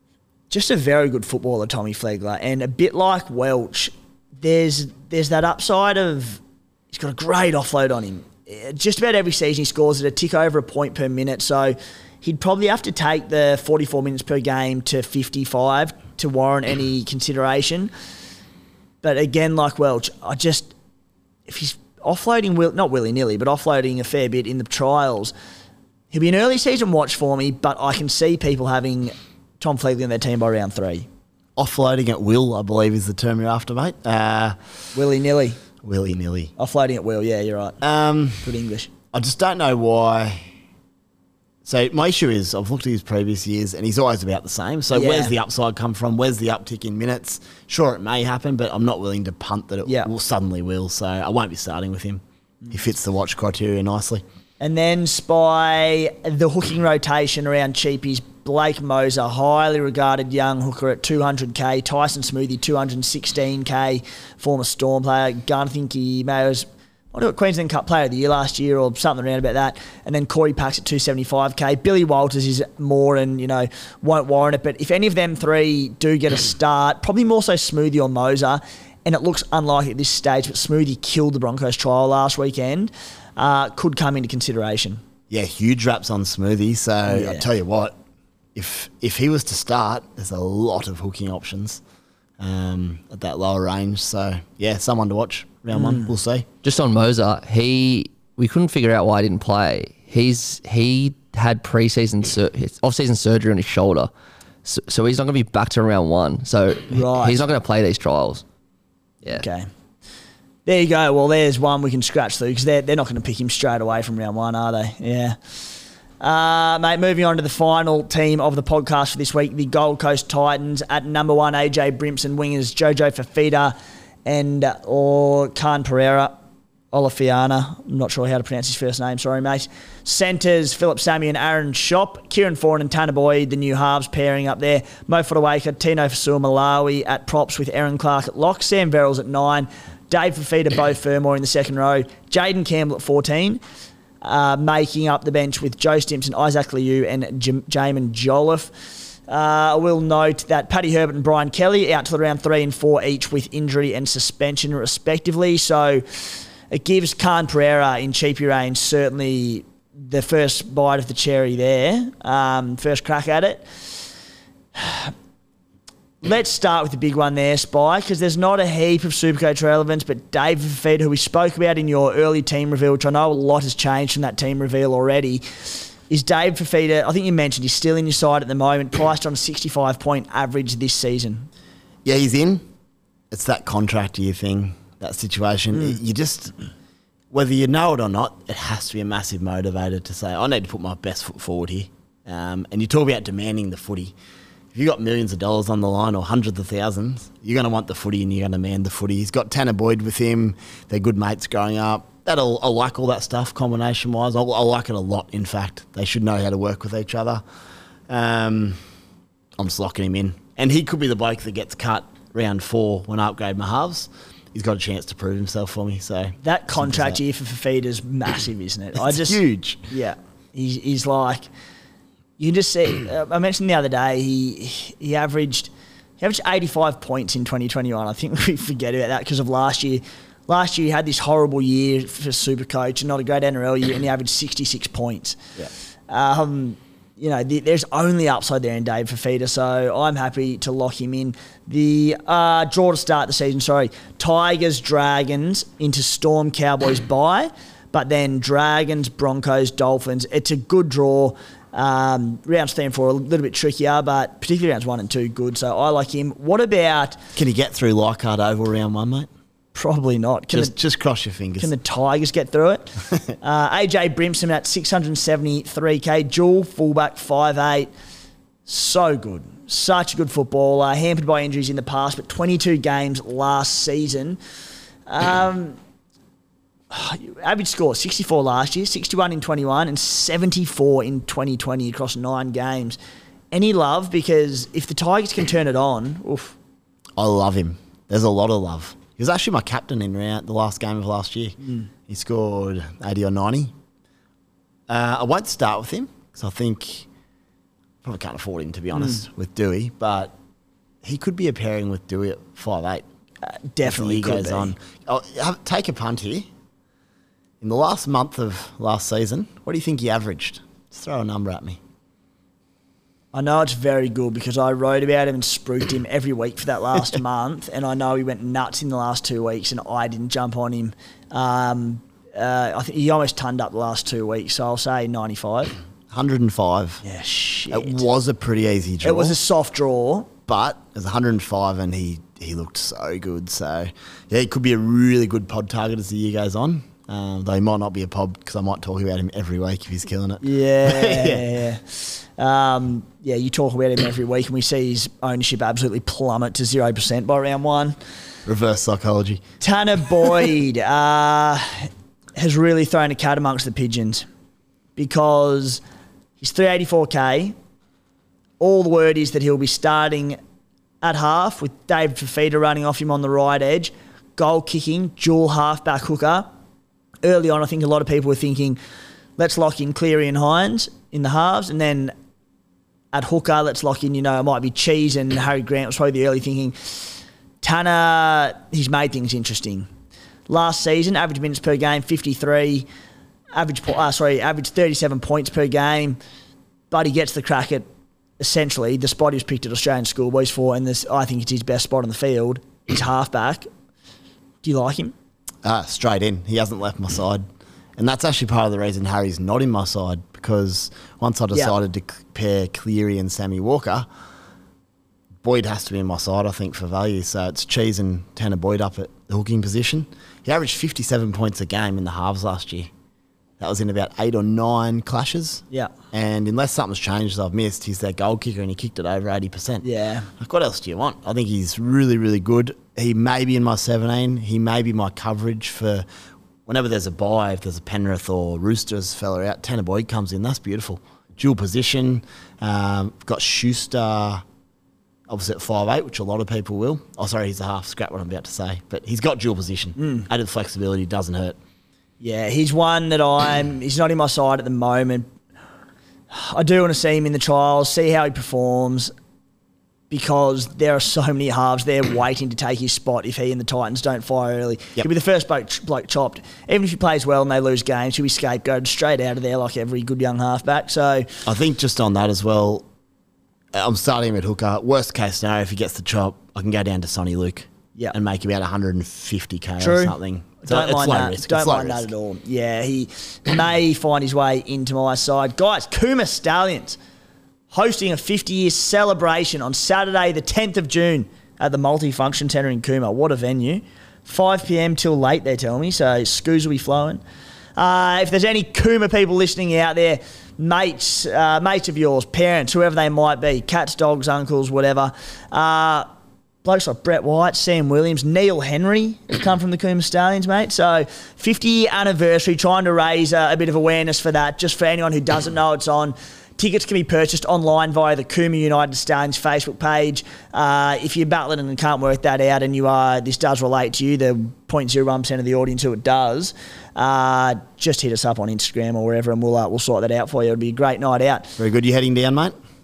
Just a very good footballer, Tommy Flegler, and a bit like Welch, there's there's that upside of he's got a great offload on him. Eh, Just about every season he scores at a tick over a point per minute, so he'd probably have to take the 44 minutes per game to 55 to warrant any consideration. But again, like Welch, I just if he's offloading will not willy nilly, but offloading a fair bit in the trials, he'll be an early season watch for me, but I can see people having Tom Fleetwood in their team by round three. Offloading at will, I believe, is the term you're after, mate. Uh, Willy nilly. willy nilly. Offloading at will, yeah, you're right. Um, Good English. I just don't know why. So my issue is I've looked at his previous years and he's always about the same. So Yeah. where's the upside come from? Where's the uptick in minutes? Sure, it may happen, but I'm not willing to punt that it Yeah. will suddenly will. So I won't be starting with him. He fits the watch criteria nicely. And then spy the hooking rotation around cheapies. Blake Mozer, highly regarded young hooker at 200k. Tyson Smoothy, 216k. Former Storm player. Gun, I think he may have I do a Queensland Cup Player of the Year last year or something around about that. And then Corey Paix at 275k. Billy Walters is more and, you know, won't warrant it. But if any of them three do get a start, probably more so Smoothy or Mozer, and it looks unlikely at this stage, but Smoothy killed the Broncos trial last weekend, uh, could come into consideration. Yeah, huge raps on Smoothy. So Oh, yeah. I tell you what, if if he was to start, there's a lot of hooking options um, at that lower range. So yeah, someone to watch round Mm. one. We'll see. Just on Mozer, he we couldn't figure out why he didn't play. He's he had preseason sur- off-season surgery on his shoulder, so, so he's not going to be back to round one. So Right. he's not going to play these trials. Yeah. Okay. There you go. Well, there's one we can scratch through because they're, they're not going to pick him straight away from round one, are they? Yeah. Uh, mate, moving on to the final team of the podcast for this week, the Gold Coast Titans at number one, AJ Brimson, wingers Jojo Fifita and uh, or Khan Pereira, Olafiana. I'm not sure how to pronounce his first name. Sorry, mate. Centres, Phillip Sami and Aaron Schoupp. Kieran Foran and Tanner Boyd, the new halves pairing up there. Mo Fotuaika, Tino Fa'asuamaleaui at props with Aaron Clark at lock. Sam Verrills at nine. Dave Fifita, Beau Fermor in the second row. Jayden Campbell at 14. Uh, making up the bench with Joe Stimson, Isaac Liu, and J- Jaimin Jolliffe. Uh, I will note that Paddy Herbert and Brian Kelly out to the round three and four each with injury and suspension respectively. So it gives Khan Pereira in cheapy range certainly the first bite of the cherry there, um, first crack at it. Let's start with the big one there, Spy, because there's not a heap of Supercoach relevance, but Dave Fifita, who we spoke about in your early team reveal, which I know a lot has changed from that team reveal already, is Dave Fifita, I think you mentioned he's still in your side at the moment, priced on a 65 point average this season. Yeah, he's in. It's that contract year thing, that situation. You just, whether you know it or not, it has to be a massive motivator to say, I need to put my best foot forward here. Um, and you talk about demanding the footy. If you've got millions of dollars on the line or hundreds of thousands, you're going to want the footy and you're going to demand the footy. He's got Tanner Boyd with him. They're good mates growing up. That'll, I like all that stuff combination wise. I, I like it a lot, in fact. They should know how to work with each other. Um, I'm just locking him in. And he could be the bloke that gets cut round four when I upgrade my halves. He's got a chance to prove himself for me. So That contract that. year for Fifita is massive, isn't it? I It's just huge. Yeah, he's, he's like you can just see. Uh, I mentioned the other day he he averaged he averaged 85 points in 2021. I think we forget about that because of last year. Last year he had this horrible year for Supercoach and not a great NRL year, and he averaged 66 points. Yeah. Um, you know, the, there's only upside there in Dave Fifita, so I'm happy to lock him in. The uh, draw to start the season, sorry, Tigers, Dragons into Storm, Cowboys bye, but then Dragons, Broncos, Dolphins. It's a good draw. Um, rounds three and four a little bit trickier, but particularly rounds one and two, good. So I like him. What about Can he get through Leichhardt Oval round one, mate? probably not? Can Just, the, just cross your fingers. can the Tigers get through it? uh, AJ Brimson at 673k, dual fullback 5'8. So good. Such a good footballer. Hampered by injuries in the past, but 22 games last season. Um, average score 64 last year, 61 in 21, and 74 in 2020 across nine games. Any love? Because if the Tigers can turn it on, oof. I love him. There's a lot of love. He was actually my captain in round, the last game of last year. Hmm. He scored 80 or 90. Uh, I won't start with him because I think probably can't afford him to be hmm. honest with Dewey, but he could be a pairing with Dewey at five eight. Uh, definitely he could goes be. on. Oh, have, take a punt here. In the last month of last season, what do you think he averaged? Just throw a number at me. I know it's very good because I wrote about him and spruiked him every week for that last month, and I know he went nuts in the last two weeks, and I didn't jump on him. Um, uh, I think he almost turned up the last two weeks, so I'll say 95. 105. Yeah, shit. It was a pretty easy draw. It was a soft draw. but it was 105 and he, he looked so good. So, yeah, he could be a really good pod target as the year goes on. Um, though he might not be a pod because I might talk about him every week if he's killing it. Yeah, yeah. Um, yeah, you talk about him every week, and we see his ownership absolutely plummet to zero percent by round one. Reverse psychology. Tanner Boyd uh, has really thrown a cat amongst the pigeons because he's 384k. All the word is that he'll be starting at half with David Fifita running off him on the right edge, goal kicking, dual halfback hooker. Early on, I think a lot of people were thinking, let's lock in Cleary and Hynes in the halves, and then at hooker, let's lock in, you know, it might be Cheese and Harry Grant was probably the early thinking. Tanner, he's made things interesting. Last season, average minutes per game, 53. Average, uh, sorry, average 37 points per game. But he gets the crack at essentially the spot he was picked at Australian schoolboys for, and this I think it's his best spot on the field. He's halfback. Do you like him? Uh, straight in. He hasn't left my side. And that's actually part of the reason Harry's not in my side because once I decided to pair Cleary and Sammy Walker, Boyd has to be in my side, I think, for value. So it's Cheese and Tanner Boyd up at the hooking position. He averaged 57 points a game in the halves last year. That was in about eight or nine clashes. Yeah. And unless something's changed that I've missed, he's their goal kicker and he kicked it over 80%. Yeah. Like, what else do you want? I think he's really, really good. He may be in my 17. He may be my coverage for whenever there's a buy, if there's a Penrith or Roosters fella out, Tanner Boyd comes in. That's beautiful. Dual position. Um, got Schuster opposite five eight, which a lot of people will. Oh, sorry, he's a half. Scrap what I'm about to say. But he's got dual position. Added flexibility doesn't hurt. Yeah, he's one that I'm. He's not in my side at the moment. I do want to see him in the trials, see how he performs, because there are so many halves there waiting to take his spot if he and the Titans don't fire early. Yep. He'll be the first bloke, bloke chopped. Even if he plays well and they lose games, he'll be scapegoated straight out of there like every good young halfback. So, I think just on that as well, I'm starting him at hooker. Worst case scenario, if he gets the chop, I can go down to Soni Luke. Yeah. And make about 150k True. or something. So don't mind that. risk. Don't It's mind that at all. Yeah, he may find his way into my side. Guys, Cooma Stallions hosting a 50 year celebration on Saturday, the 10th of June at the Multifunction Centre in Cooma. What a venue. 5 pm till late, they're telling me, so scoos will be flowing. Uh, if there's any Cooma people listening out there, mates, uh, mates of yours, parents, whoever they might be, cats, dogs, uncles, whatever, uh, blokes like Brett White, Sam Williams, Neil Henry come from the Cooma Stallions, mate. So 50 year anniversary, trying to raise uh, a bit of awareness for that. Just for anyone who doesn't know, it's on. Tickets can be purchased online via the Cooma United Stallions Facebook page. Uh, if you're battling and can't work that out, and you are, this does relate to you, the 0.01% of the audience who it does, uh, just hit us up on Instagram or wherever, and we'll uh, we'll sort that out for you. It'll be a great night out. Very good. You heading down, mate?